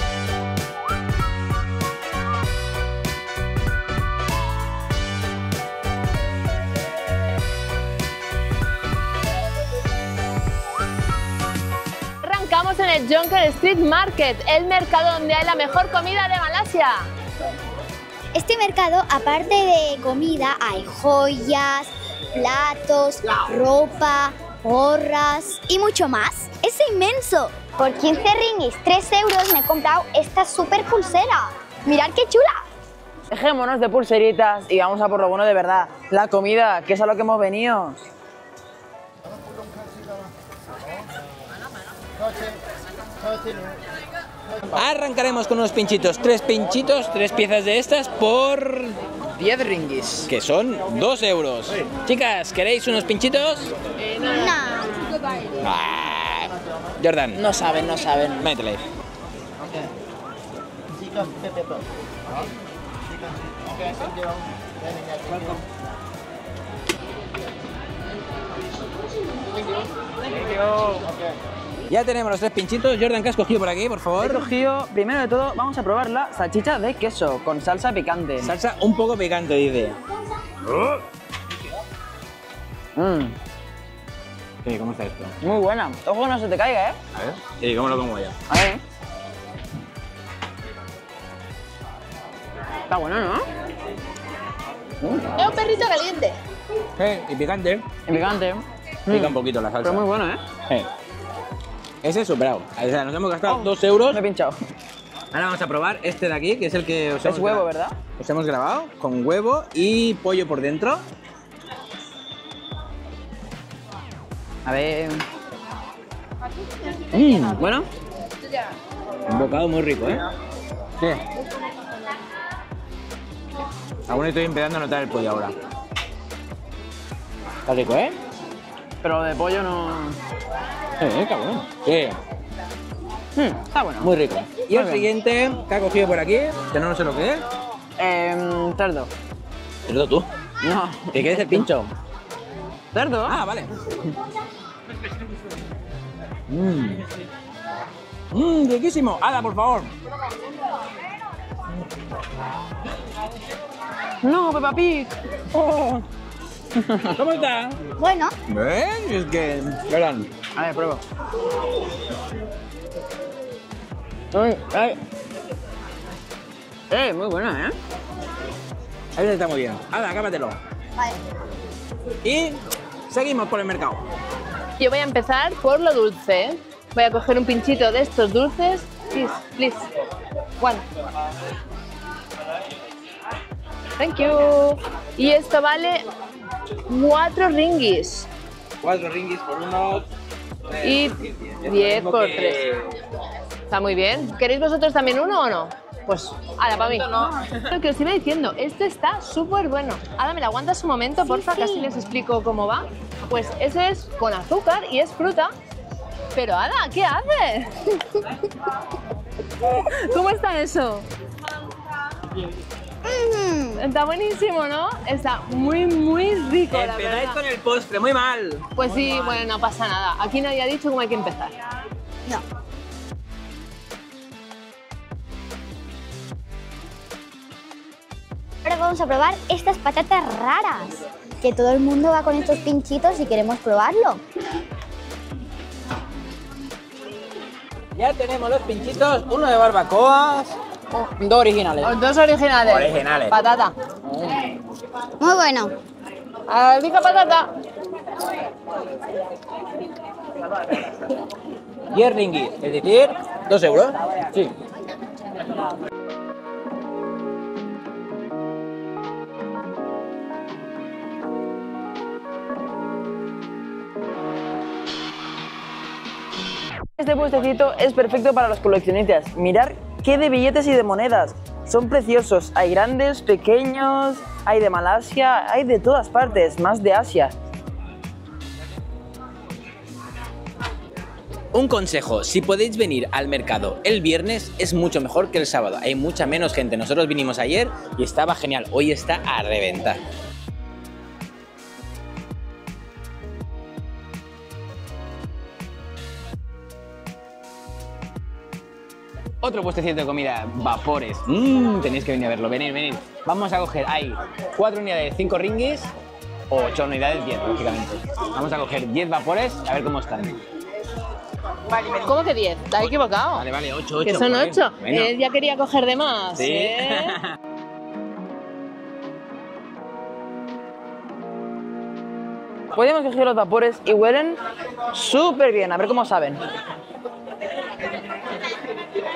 En el Jonker Street Market, el mercado donde hay la mejor comida de Malasia. Este mercado, aparte de comida, hay joyas, platos, ropa, gorras y mucho más. Es inmenso. Por 15 ringgis, 3 euros, me he comprado esta super pulsera. Mirad qué chula. Dejémonos de pulseritas y vamos a por lo bueno de verdad. La comida, que es a lo que hemos venido. Arrancaremos con unos pinchitos. Tres pinchitos, tres piezas de estas por 10 ringgis. que son dos euros. Chicas, ¿queréis unos pinchitos? No. Ah, Jordan, No saben, no saben. métele. Ya tenemos los tres pinchitos. Jordan, ¿qué has cogido por aquí, por He favor? cogido, primero de todo, vamos a probar la salchicha de queso con salsa picante. Salsa un poco picante, dice. Mm, Sí, ¿Cómo está esto? muy buena. Ojo que no se te caiga, ¿eh? A ver. Sí, ¿cómo lo como yo? Ahí. Está bueno, ¿no? Es un perrito caliente. Sí, y picante. Y picante. Pica Mm, un poquito la salsa. Pero muy bueno, ¿eh? Sí. Ese es superado. O sea, nos hemos gastado dos euros. Me he pinchado. Ahora vamos a probar este de aquí, que es el que os Es hemos huevo, gra- ¿verdad? Os hemos grabado con huevo y pollo por dentro. A ver. Mm, bueno. Un bocado muy rico, ¿eh? Sí. Aún estoy empezando a notar el pollo ahora. Está rico, ¿eh? Pero de pollo no. Sí, está bueno. Sí, Mm, está bueno. muy rico. Y el bien. siguiente que ha cogido por aquí, que no sé lo que es. Em, cerdo. Cerdo tú. No. ¿Qué quieres el pincho? ¿Cerdo? Ah, vale. Mmm. Mmm, riquísimo. Ada, por favor. No, Peppa Pig. Oh. ¿Cómo está? Bueno, ¿Ven? Es que... Verán. A ver, pruebo. Ay, ay. Eh, muy buena, ¿eh? Ahí está muy bien. Ada, acábatelo. vale. Y seguimos por el mercado. Yo voy a empezar por lo dulce. ¿eh? Voy a coger un pinchito de estos dulces. Please, please. One. Thank you. Y esto vale 4 ringgis. Cuatro ringgis por uno. Y 10 por 3. Está muy bien. ¿Queréis vosotros también uno o no? Pues, ala, para mí. Lo que os iba diciendo, esto está súper bueno. Ada, ¿me la aguantas un momento, porfa? sí. Casi les explico cómo va. Pues eso es con azúcar y es fruta. Pero Ada, ¿qué haces? ¿Cómo está eso? Está buenísimo, ¿no? Está muy, muy rico, la Empezáis verdad. con el postre, muy mal. Pues sí, bueno, no pasa nada. Aquí nadie ha dicho cómo hay que empezar. no. Ahora vamos a probar estas patatas raras. Que todo el mundo va con estos pinchitos y queremos probarlo. Ya tenemos los pinchitos, uno de barbacoas, dos originales. Dos originales. Originales. Patata. Muy bueno. Rica patata. 10 ringgis, es decir, 2 euros. Sí. Este puestecito es perfecto para los coleccionistas. Mirar qué de billetes y de monedas. Son preciosos. Hay grandes, pequeños, hay de Malasia, hay de todas partes, más de Asia. Un consejo, si podéis venir al mercado el viernes es mucho mejor que el sábado. Hay mucha menos gente. Nosotros vinimos ayer y estaba genial. Hoy está a reventar. Otro puestecito de comida, vapores. Mmm, tenéis que venir a verlo. Venid, venid. Vamos a coger, hay cuatro unidades, cinco ringuis o ocho unidades, 10, lógicamente. Vamos a coger 10 vapores a ver cómo están. ¿Cómo que 10? ¿Te has equivocado? Vale, vale, 8, 8. que son 8. Él ya quería coger de más. Sí. ¿eh? Podemos coger los vapores y huelen súper bien, a ver cómo saben.